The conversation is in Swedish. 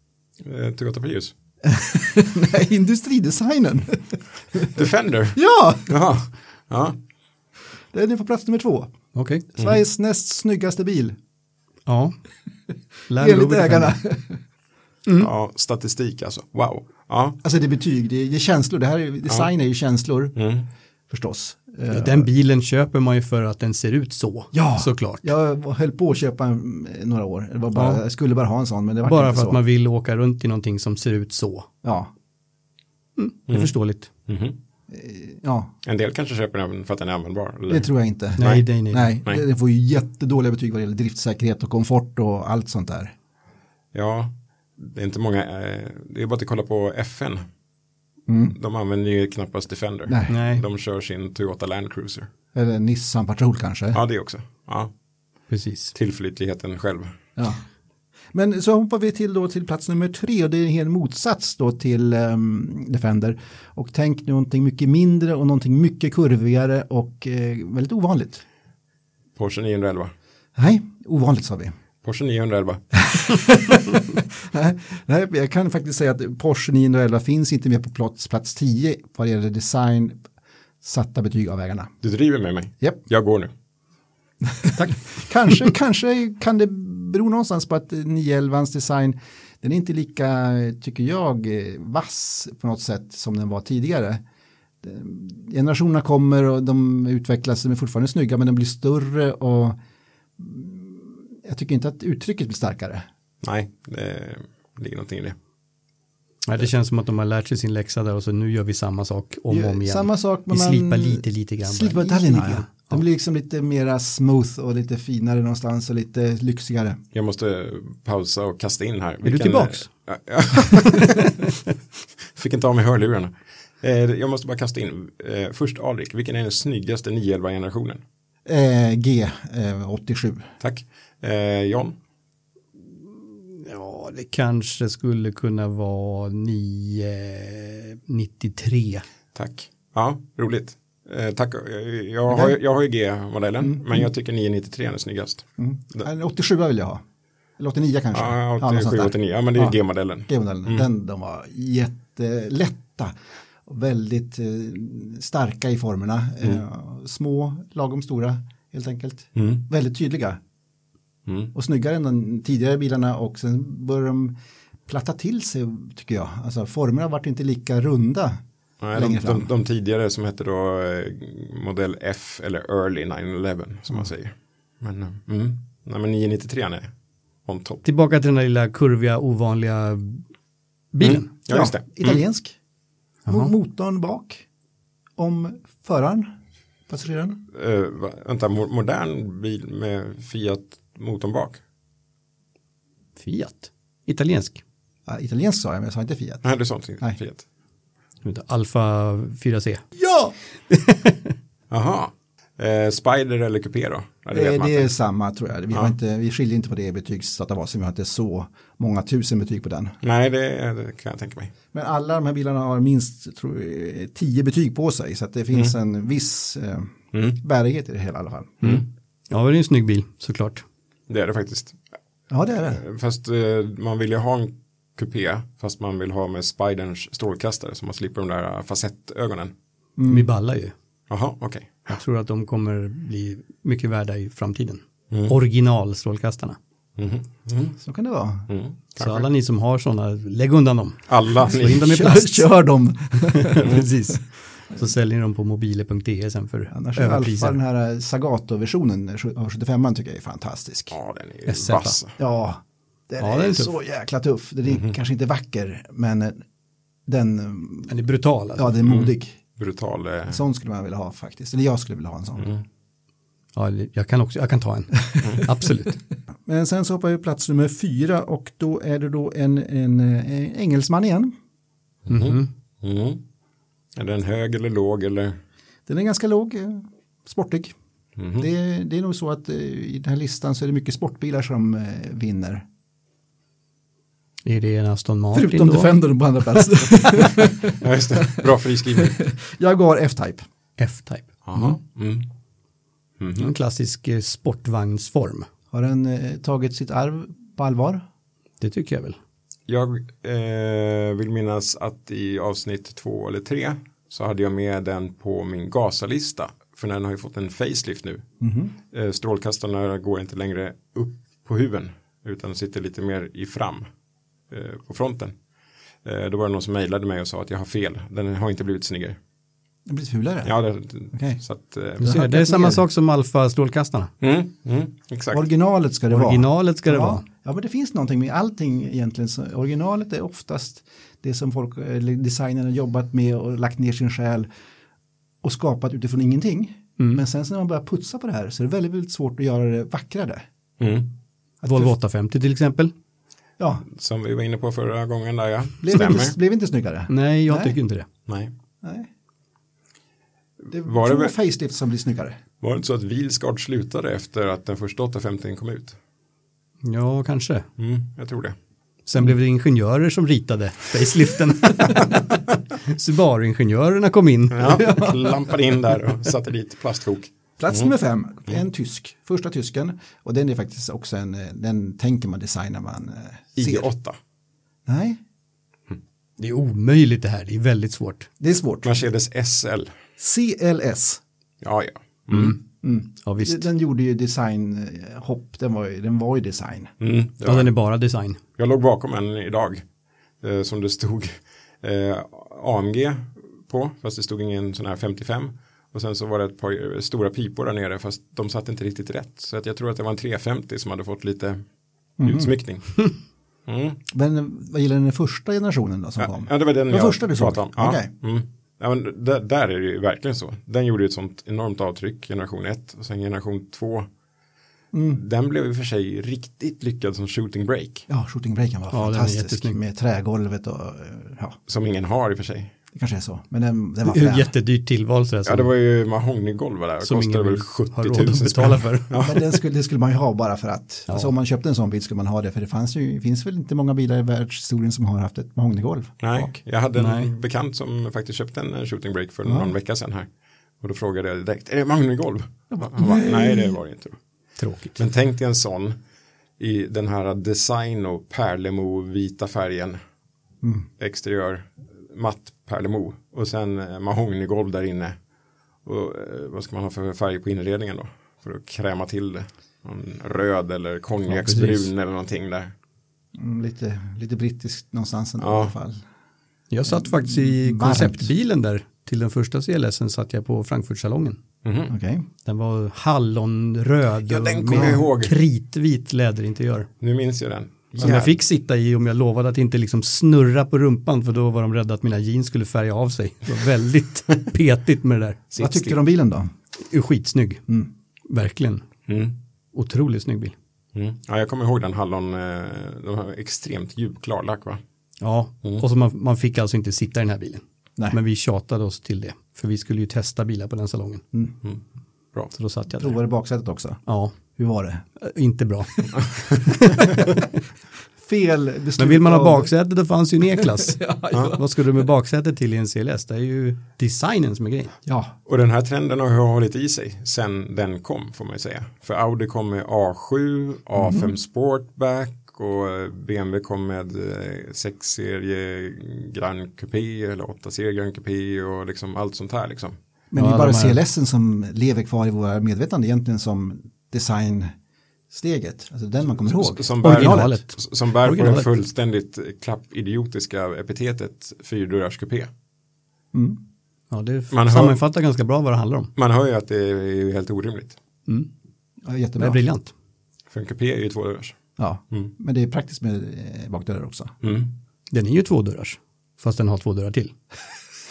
Eh, Toyota Prius. Nej, industridesignen. Defender. ja, Jaha. Ja. den är på plats nummer Mm. två. Okej. Sveriges näst snyggaste bil, Ja. Land enligt Rover ägarna. Mm. ja, statistik alltså. Wow. Ja. Alltså det är betyg, det är, det är känslor, det här är, design är ju känslor Mm. förstås. Ja, Eh, Den bilen köper man ju för att den ser ut så. Ja. Såklart. Jag höll på att köpa en, eh, några år, det var bara, Ja. jag skulle bara ha en sån men det var Bara inte för så. att man vill åka runt i någonting som ser ut så. Ja, Det är förståeligt. Mhm. ja, En del kanske köper den för att den är användbar. Eller? det tror jag inte. Nej, nej, nej. Nej, Nej. det- det får ju jättedåliga betyg vad gäller driftsäkerhet och komfort och allt sånt där. Ja, det är inte många. eh, Det är bara att kolla på FN. De använder ju knappast Defender. Mm. Nej. Nej, De kör sin Toyota Land Cruiser. Eller Nissan Patrol kanske. Ja, det också. Ja, precis. tillförlitligheten själv. Ja. Men så hoppar vi till då till plats nummer tre och det är en hel motsats då till ehm, Defender. Och tänk någonting mycket mindre och någonting mycket kurvigare och eh, väldigt ovanligt. Porsche 911. Nej, ovanligt sa vi. Porsche 911. Nej, nej, jag kan faktiskt säga att Porsche 911 finns inte med på plats, plats 10 vad gäller design satta betyg av ägarna. Du driver med mig. Japp. Jag går nu. Tack. kanske, kanske kan det bero någonstans på att 911 design den är inte lika, tycker jag, eh, vass på något sätt som den var tidigare. Den- Generationerna kommer och de utvecklas, de är fortfarande snygga men de blir större och mm, jag tycker inte att uttrycket blir starkare. Nej, det ligger någonting i det. Nej, det känns som att de har lärt sig sin läxa där och så nu gör vi samma sak om och om igen. Samma sak men vi man slipar lite, lite grann. Slipar bara. detaljerna, Lite ja. grann. De blir liksom lite mera smooth och lite finare någonstans och lite lyxigare. Jag måste pausa och kasta in här. Är tillbaks? Fick inte av mig hörlurarna. Eh, Jag måste bara kasta in. Eh, Först Alrik, vilken är den snyggaste 911-generationen? Eh, G87. Tack. Eh, John? Ja, det kanske skulle kunna vara 993. Tack. Ja, roligt. Eh, tack. Eh, Jag har, ju- jag har ju G-modellen, men jag tycker 993 är snyggast. En 87 vill jag ha. Eller 89 kanske? Ja, något sånt 87, där. 89. Ja, men det är Mm. Ja. G-modellen. G-modellen. Den, de var jättelätta. Och väldigt eh, starka i formerna. Eh, små, lagom stora helt enkelt. Mm. Väldigt tydliga. Mm. Och snyggare än de tidigare bilarna och sen börjar de platta till sig tycker jag. Alltså formerna vart inte lika runda. Nej, de, längre de, fram. de tidigare som hette då eh, modell F eller Early 911 som Mm. man säger. Men, eh, mm. Nej, men 993 är on top. Tillbaka till den där lilla kurviga ovanliga bilen. Mm. Ja, just det. Mm. Italiensk. Mo- Motorn bak. Om föraren, passageraren. Eh, va, vänta, mo- modern bil med Fiat motorn bak. Fiat. Italiensk. Ja, italiensk sa jag, men jag sa inte Fiat. Nej, det sa inte Nej. Fiat. Inte Alfa 4C. Ja! Jaha. Eh, Spider eller Coupé då? Ja, det Det, vet är- man Eh, det är inte. samma tror jag. Vi, har inte, vi skiljer inte på det i betygsdatabasen. Vi har inte så många tusen betyg på den. Nej, det, det kan jag tänka mig. Men alla de här bilarna har minst tror, jag, tio betyg på sig. Så att det finns Mm. en viss eh, bärighet i det hela i alla fall. Ja, det är ju en snygg bil såklart. Det är det faktiskt. Ja, det är det. Fast eh, man vill ju ha en kupé fast man vill ha med Spiderns strålkastare så man slipper de där facettögonen. Vi ballar ju. Jaha, okej. Jag tror att de kommer bli mycket värda i framtiden. Mm. Originalstrålkastarna. Mhm. Mm. Så kan det vara. Så alla ni som har sådana, lägg undan dem. Alla Slå in ni, dem i Kör, plast. kör dem. Precis. Så säljer ni dem på mobile.de sen för Annars är Alfa den överpriser. här eh, Sagato-versionen av 75 tycker jag är fantastisk. ja den är ju SF, va? vass. Ja, den Ja, är, den är tuff. så jäkla tuff. Den är Mhm. kanske inte vacker, men eh, den, eh, Den är brutal ja, alltså. den är Mm. modig. Brutal. eh, En sån skulle man vilja ha faktiskt. Eller jag skulle vilja ha en sån. Mm. Ja, jag kan också, jag kan ta en. Absolut. Men sen så hoppar vi plats nummer fyra och då är det då en, en, eh, engelsman igen. Mhm. Mm. Är den hög eller låg eller? Den är ganska låg, eh, sportig. Mhm. Det, det är nog så att eh, i den här listan så är det mycket sportbilar som eh, vinner. Är det en Aston Martin Förutom då? Defendern på andra plats. Ja, just det. Mm. Bra friskrivning. jag går F-Type. F-Type. Jaha. Mm. En Mm-hmm. klassisk eh, sportvagnsform. Har den eh, tagit sitt arv på allvar? Det tycker jag väl. Jag eh, vill minnas att i avsnitt två eller tre så hade jag med den på min gasalista. För den har ju fått en facelift nu. Eh, strålkastarna går inte längre upp på huven utan sitter lite mer i fram eh, på fronten. Eh, då var det någon som mejlade mig och sa att jag har fel. Den har inte blivit snyggare. Den blir fulare. Ja, det, Okej. så att, eh, Du ser, hade det är jag samma fel. sak som Alfa-strålkastarna. mm, mm, exakt. Originalet ska det vara. Originalet ska det ja. vara. Ja, men det finns någonting med allting egentligen. Så originalet är oftast det som folk, eller designern har jobbat med och lagt ner sin själ och skapat utifrån ingenting. Mm. Men sen så när man börjar putsa på det här så är det väldigt, väldigt svårt att göra det vackrare. Mm. Att Volvo för- 850 till exempel. Ja, Som vi var inne på förra gången där ja. blev Stämmer. inte, blev inte snyggare. Nej, jag Nej. tycker inte det. Nej. Nej. Det Var var det två väl- facelifts som blir snyggare. Var det inte så att Vilsgard slutade efter att den första 850 kom ut? Ja, kanske. Mm, jag tror det. Sen blev det ingenjörer som ritade faceliften. Subaru-ingenjörerna kom in. Ja, klampade in där och satte dit plastkok. Plats Mm. nummer fem, en tysk, första tysken. Och den är faktiskt också en, eh, den tänker man designar man eh, ser. IG8. Nej, Det är omöjligt det här, det är väldigt svårt. det är svårt. Mercedes SL. CLS. Ja, ja. Ja, visst. Den gjorde ju designhopp, den var ju, den var ju design. Mm, det Ja, var- den är bara design. Jag låg bakom en idag eh, som det stod eh, AMG på, fast det stod ingen sån här 55. Och sen så var det ett par eh, stora pipor där nere, fast de satt inte riktigt rätt. Så att jag tror att det var en 350 som hade fått lite utsmyckning. Mm. Men eh, vad gillar den första generationen då som kom? Ja, det var den Den jag första du såg? pratade om. Ja. Okej. Mm. Ja, men där, där är det ju verkligen så. Den gjorde ju ett sånt enormt avtryck, generation 1. Och sen generation 2. Den blev i och för sig riktigt lyckad som shooting break. Ja, shooting breaken var Ja, den är fantastisk jättesnygg. med trägolvet och eh, ja, Som ingen har i och för sig. det kanske är så. Men den, den var Det är frän. ett jättedyrt tillval sådär, Ja, det var ju mahognygolv var där. som Kostade ingen väl vill 70 har 000 råd att betala spänn. för. Men den skulle, det skulle man ju ha bara för att. Alltså om man köpte en sån bil skulle man ha det. För det fanns ju, finns väl inte många bilar i världshistorien som har haft ett mahognygolv. Nej, bak. jag hade en bekant som faktiskt köpte en eh, shooting break för någon vecka sedan här. Och då frågade jag direkt, är det mahognygolv? Han bara, Nej, det var det inte. Tråkigt. Men tänk dig en sån i den här Designo Pärlemo vita färgen. Mm. Exteriör matt Pärlemo och sen eh, mahognygolv där inne. Och eh, vad ska man ha för färg på inredningen då? För att kräma till det. Någon röd eller konjaksbrun precis. eller någonting där. Mm, lite, lite brittiskt någonstans ändå, Ja. i alla fall. Jag satt faktiskt i Varmt. konceptbilen där. Till den första CLSen satt jag på Frankfurtsalongen. Mhm. Okej. Den var hallonröd Ja, och den kommer jag ihåg. kritvit läderinteriör. Nu minns jag den. Som jag fick sitta i om jag lovade att inte liksom snurra på rumpan för då var de rädda att mina jeans skulle färga av sig. Det var väldigt petigt med det där. Vad tyckte du om bilen då? Är Skitsnygg. Verkligen. Mm. Otroligt snygg bil. Mm. Ja, jag kommer ihåg den hallon, eh, de här extremt djupklar lack va? Ja, Mm. och så man, man fick alltså inte sitta i den här bilen. Nej. Men vi tjatade oss till det. För vi skulle ju testa bilar på den salongen. Mm. Bra. Så då satt jag där. Provade baksätet också. Ja, Hur var det? eh, inte bra. Fel beslut. Men vill man ha av- baksäte då fanns ju en E-klass. Vad skulle du med baksäte till i en CLS? Det är ju designen som är grejen. Ja, Och den här trenden har ju hållit i sig sen den kom får man ju säga. För Audi kom med A7, A5 Mm. Sportback och eh, BMW kom med 6-serie Grand Coupé eller 8-serie Grand Coupé och liksom allt sånt här liksom. men det Ja, är bara de här- CLS som lever kvar i våra medvetande egentligen som designsteget. Alltså den man kommer ihåg. Som bär, Originalet. s- Som bär på det Originalet. fullständigt klappidiotiska epitetet fyrdörrars kupé. Ja, det Man hör- sammanfattar ganska bra vad det handlar om. Man hör ju att det är helt orimligt. Ja, Det är jättebra. briljant. För en kupé är ju tvådörrars. Ja, Mm. men det är praktiskt med eh, bakdörrar också. Mm. Den är ju tvådörrars, fast den har två dörrar till.